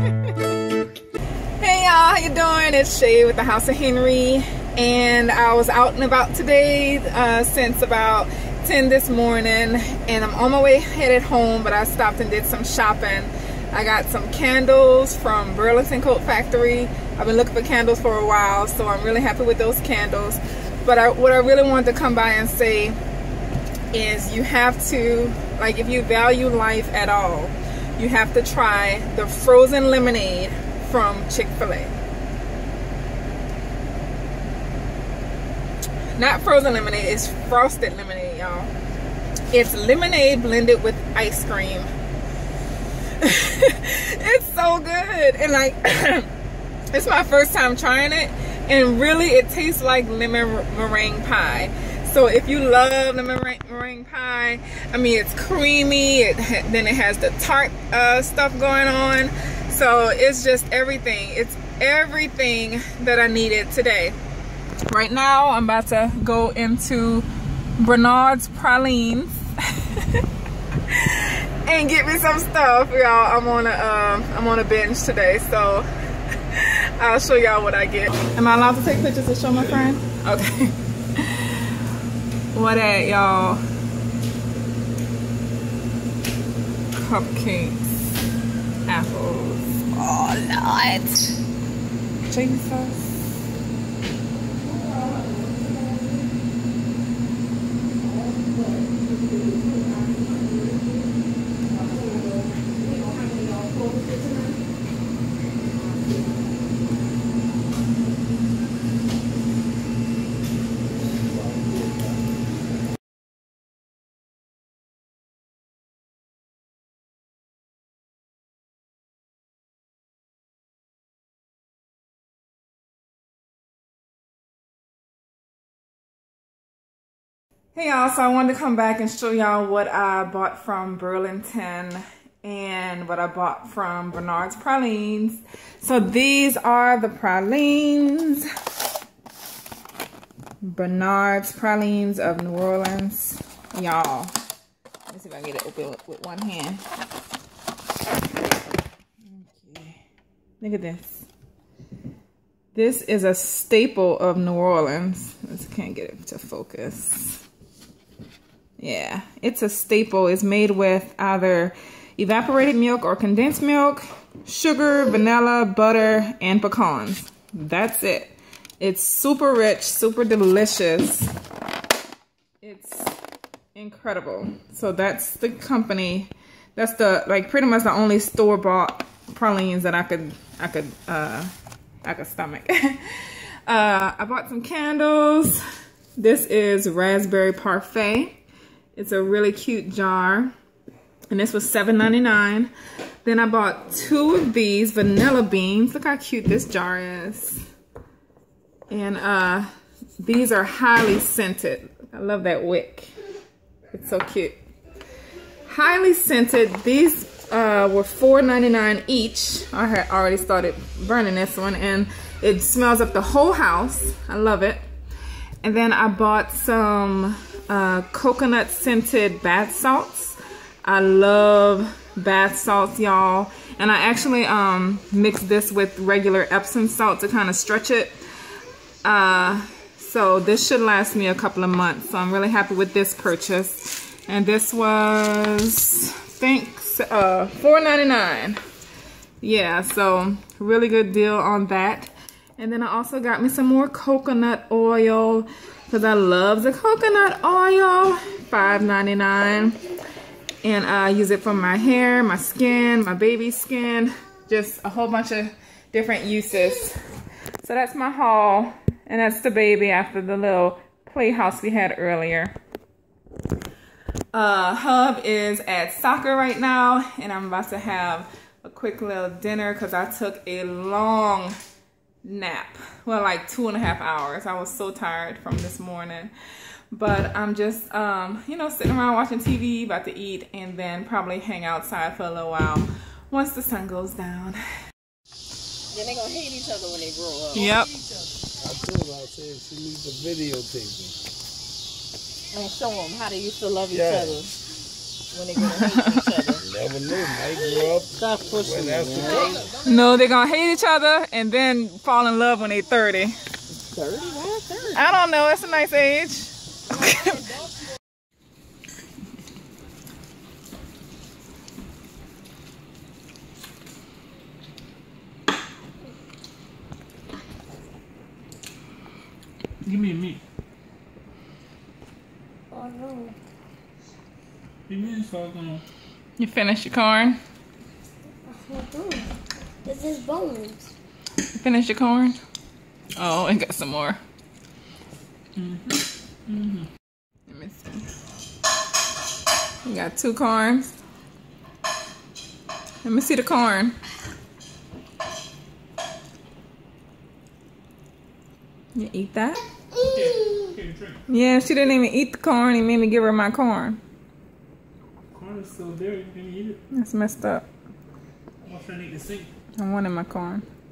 Shay with the House of Henry. And I was out and about today uh, since about 10 this morning. And I'm on my way headed home but I stopped and did some shopping. I got some candles from Burlington Coat Factory. I've been looking for candles for a while so I'm really happy with those candles. But I, what I really wanted to come by and say is you have to like if you value life at all you have to try the frozen lemonade from Chick-fil-A not frozen lemonade it's frosted lemonade y'all. It's lemonade blended with ice cream. It's so good. And like it's my first time trying it and really it tastes like lemon meringue pie. So if you love lemon meringue pie i mean it's creamy it then it has the tart uh, stuff going on. So it's just everything. It's everything that i needed today right now I'm about to go into Bernard's Pralines and get me some stuff y'all. I'm on a um, I'm on a binge today so I'll show y'all what I get. Am I allowed to take pictures to show my friend? Okay. What at y'all? Cupcakes apples. Oh lord. Jesus Hey y'all, so I wanted to come back and show y'all what I bought from Burlington and what I bought from Bernard's Pralines. So these are the pralines. Bernard's Pralines of New Orleans. Y'all, let me see if I can get it open with, with one hand. Okay. Look at this. This is a staple of New Orleans. I just can't get it to focus. Yeah, it's a staple. It's made with either evaporated milk or condensed milk, sugar, vanilla, butter, and pecans. That's it. It's super rich, super delicious. It's incredible. So that's the company. That's the like pretty much the only store bought pralines that I could I could uh I could stomach. uh I bought some candles. This is raspberry parfait. It's a really cute jar. And this was $7.99. Then I bought two of these vanilla beans. Look how cute this jar is. And uh, these are highly scented. I love that wick. It's so cute. Highly scented. These uh, were $4.99 each. I had already started burning this one. And it smells up the whole house. I love it. And then I bought some uh, coconut scented bath salts. I love bath salts, y'all. And I actually um, mixed this with regular Epsom salt to kind of stretch it. Uh, so this should last me a couple of months. So I'm really happy with this purchase. And this was, thanks, uh, $4.99. Yeah, so really good deal on that. And then I also got me some more coconut oil because I love the coconut oil. $5.99. And I use it for my hair, my skin, my baby skin. Just a whole bunch of different uses. So that's my haul. And that's the baby after the little playhouse we had earlier. Uh, Hub is at soccer right now. And I'm about to have a quick little dinner because I took a long nap. Well, like two and a half hours. I was so tired from this morning. But I'm just, um, you know, sitting around watching TV, about to eat, and then probably hang outside for a little while once the sun goes down. Then they're going to hate each other when they grow up. Yep. I told her, I said she needs a videotape And show them how they used to love each other when they going to hate each other. Never knew. Might grow up. Stop pushing me, that's the No, they're gonna hate each other and then fall in love when they're 30. 30? Why 30? I don't know, it's a nice age. Give me a meat. Oh no. Give me this on. You finished your corn? This is bones. You finished your corn? Oh, I got some more. Mm-hmm. Let me see. You got two corns. Let me see the corn. You eat that? Okay. Yeah, she didn't even eat the corn. He made me give her my corn. Corn is still there. You can eat it. That's messed up. I'm trying to eat the sink. I wanted my corn.